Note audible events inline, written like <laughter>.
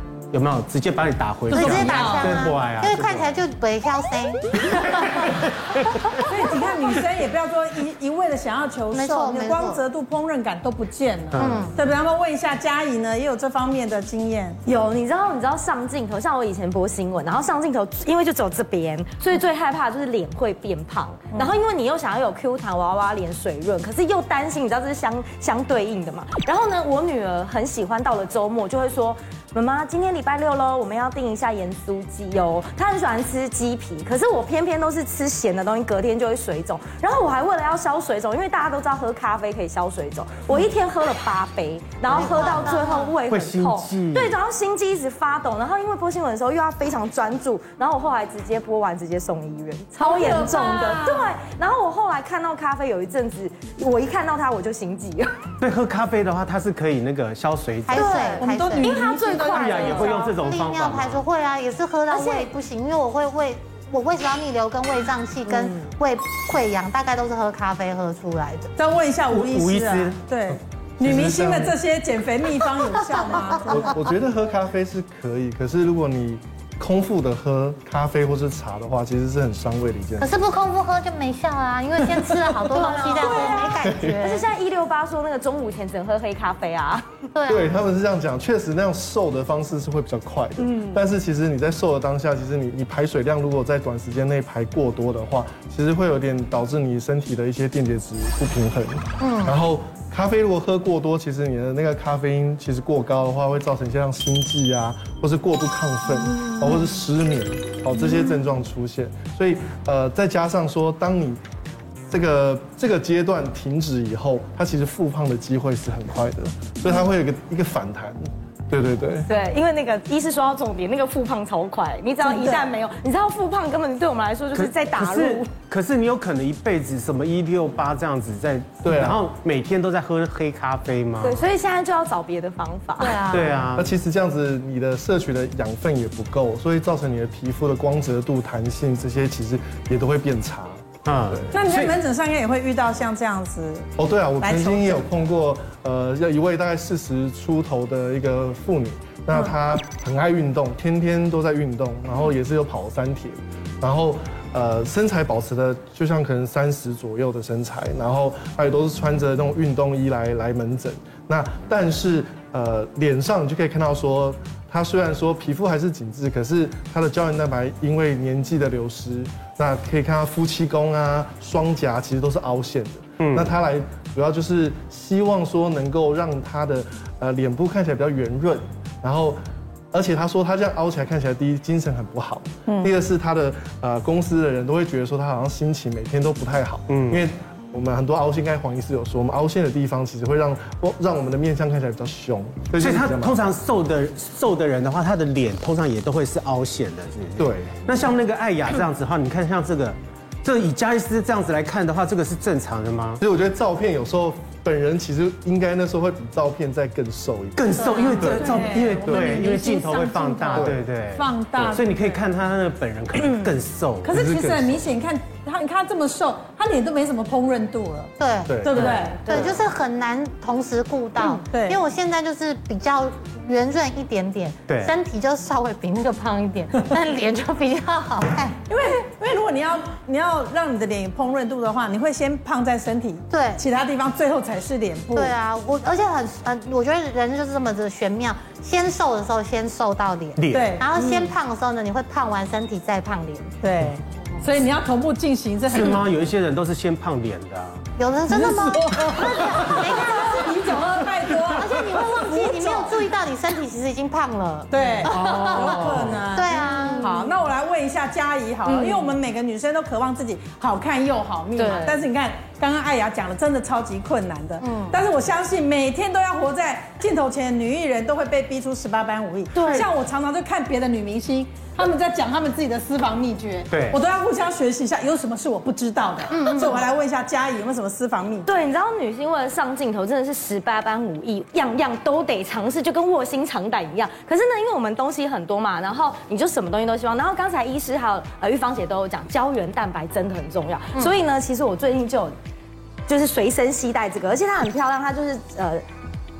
有没有直接把你打回去？所以直接打枪对过来啊，啊因为看起来就北挑 C。所以你看，女生也不要说一一味的想要求没瘦，错你的没错光泽度、烹饪感都不见了。嗯嗯，对不对？那么问一下佳怡呢，也有这方面的经验。有，你知道你知道上镜头，像我以前播新闻，然后上镜头，因为就只有这边，所以最害怕的就是脸会变胖。然后因为你又想要有 Q 弹娃娃脸水润，可是又担心，你知道这是相相对应的嘛。然后呢，我女儿很喜欢到了周末就会说。妈妈，今天礼拜六喽，我们要订一下盐酥鸡哦。她很喜欢吃鸡皮，可是我偏偏都是吃咸的东西，隔天就会水肿。然后我还为了要消水肿，因为大家都知道喝咖啡可以消水肿，我一天喝了八杯，然后喝到最后胃会哎很心痛悸，对，然后心肌一直发抖，然后因为播新闻的时候又要非常专注，然后我后来直接播完直接送医院，超严重的好，可怕对。然后我后来看到咖啡有一阵子，我一看到它我就心悸了，对，喝咖啡的话，它是可以那个消水肿排。水，我们排都水女，因为它最快哎呀，了。也会用这种利方尿法吗排出会啊，也是喝到而且胃不行，因为我会胃，我胃食道逆流跟胃胀气跟胃溃疡，大概都是喝咖啡喝出来的。再问一下吴医吴医师师啊，对，女明星的这些减肥秘方有效 <laughs> 吗？我我觉得喝咖啡是可以，可是如果你空腹的喝咖啡或是茶的话，其实是很伤胃的一件可事。是不空腹喝就没效啊，因为先吃了好多东西再喝没感而且觉。现在一六八说那个中午前只能喝黑咖啡啊，对啊，对，他们是这样讲，确实那样瘦的方式是会比较快的。嗯，但是其实你在瘦的当下，其实你你排水量如果在短时间内排过多的话，其实会有点导致你身体的一些电解质不平衡。嗯，然后咖啡如果喝过多，其实你的那个咖啡因其实过高的话，会造成一些像心悸啊，或是过度亢奋，哦，或是失眠，哦这些症状出现。所以呃，再加上说，当你这个这个阶段停止以后，它其实复胖的机会是很快的，所以它会有一个一个反弹。对对对，对，因为那个医师说到重点，那个复胖超快，你只要一旦没有，你知道复胖根本对我们来说就可是在打可是入。可是你有可能一辈子什么一六八这样子在，对啊然后每天都在喝黑咖啡吗？对，所以现在就要找别的方法。对啊，对啊那，其实这样子，你的摄取的养分也不够，所以造成你的皮肤的光泽度、弹性这些其实也都会变差。嗯，那你所在以门诊上应该也会遇到像这样子，哦，对啊，我来曾求经也有证碰过，呃，要一位大概四十出头的一个妇女，那她很爱运动，天天都在运动，然后也是有跑三铁，然后呃身材保持的就像可能三十左右的身材，然后她也都是穿着那种运动衣来来门诊，那但是呃脸上你就可以看到说。她虽然说皮肤还是紧致，可是她的胶原蛋白因为年纪的流失，那可以看她夫妻宫啊、双颊其实都是凹陷的。嗯，那她来主要就是希望说能够让她的呃脸部看起来比较圆润，然后。而且他说他这样凹起来看起来，第一精神很不好，第二是他的呃公司的人都会觉得说他好像心情每天都不太好，嗯，因为我们很多凹陷，刚才黄医师有说，我们凹陷的地方其实会让让我们的面相看起来比较凶，所所以他通常常瘦的瘦的人的话，他的脸通常也都会是凹陷的，是不是？对那像那个艾雅这样子的话，你看像这个，这以加医师这样子来看的话，这个是正常的吗？所以我觉得照片有时候本人其实应该那时候会比照片再更瘦一点。更瘦，因为这照，因为我们对，因为镜头会放大，上镜对头对，放大对所以你可以看他那个本人可能更瘦。可是其实很明显，你看他，你看他这么瘦，他脸都没什么烹饪度了，对对对不对？对，就是很难同时顾到。对因为我现在就是比较圆润一点点，对身体就稍微比那个胖一点，但脸就比较好看。因为因为如果你要你要让你的脸有烹饪度的话，你会先胖在身体，对其他地方最后才是脸部。对啊，我而且很很，我觉得人就是这么的玄妙，先瘦的时候先瘦到脸，脸，对然后嗯先胖的时候呢，你会胖完身体再胖脸，对，所以你要同步进行，这是很吗？有一些人都是先胖脸的啊，有人真的吗？ <laughs> <laughs> 你是 <laughs> 你没看，讲到太多，而且你会忘记，你没有注意到你身体其实已经胖了。对， <laughs> 哦有可能。对啊，嗯好，那我来问一下佳怡好了，因为我们每个女生都渴望自己好看又好命嘛嗯对。但是你看，刚刚艾雅讲的真的超级困难的。嗯。但是我相信，每天都要活在镜头前的女艺人，都会被逼出十八般武艺。对嗯像我常常就看别的女明星，她们在讲她们自己的私房秘诀。对我都要互相学习一下，有什么是我不知道的。嗯。所以我来问一下佳怡，有没有什么私房秘诀？对，你知道女星为了上镜头真的是十八般武艺，样样都得尝试，就跟卧薪尝胆一样。可是呢，因为我们东西很多嘛，然后你就什么东西都希望。然后刚才医师还有呃玉芳姐都有讲，胶原蛋白真的很重要。所以呢，其实我最近就有就是随身携带这个，而且它很漂亮，它就是呃。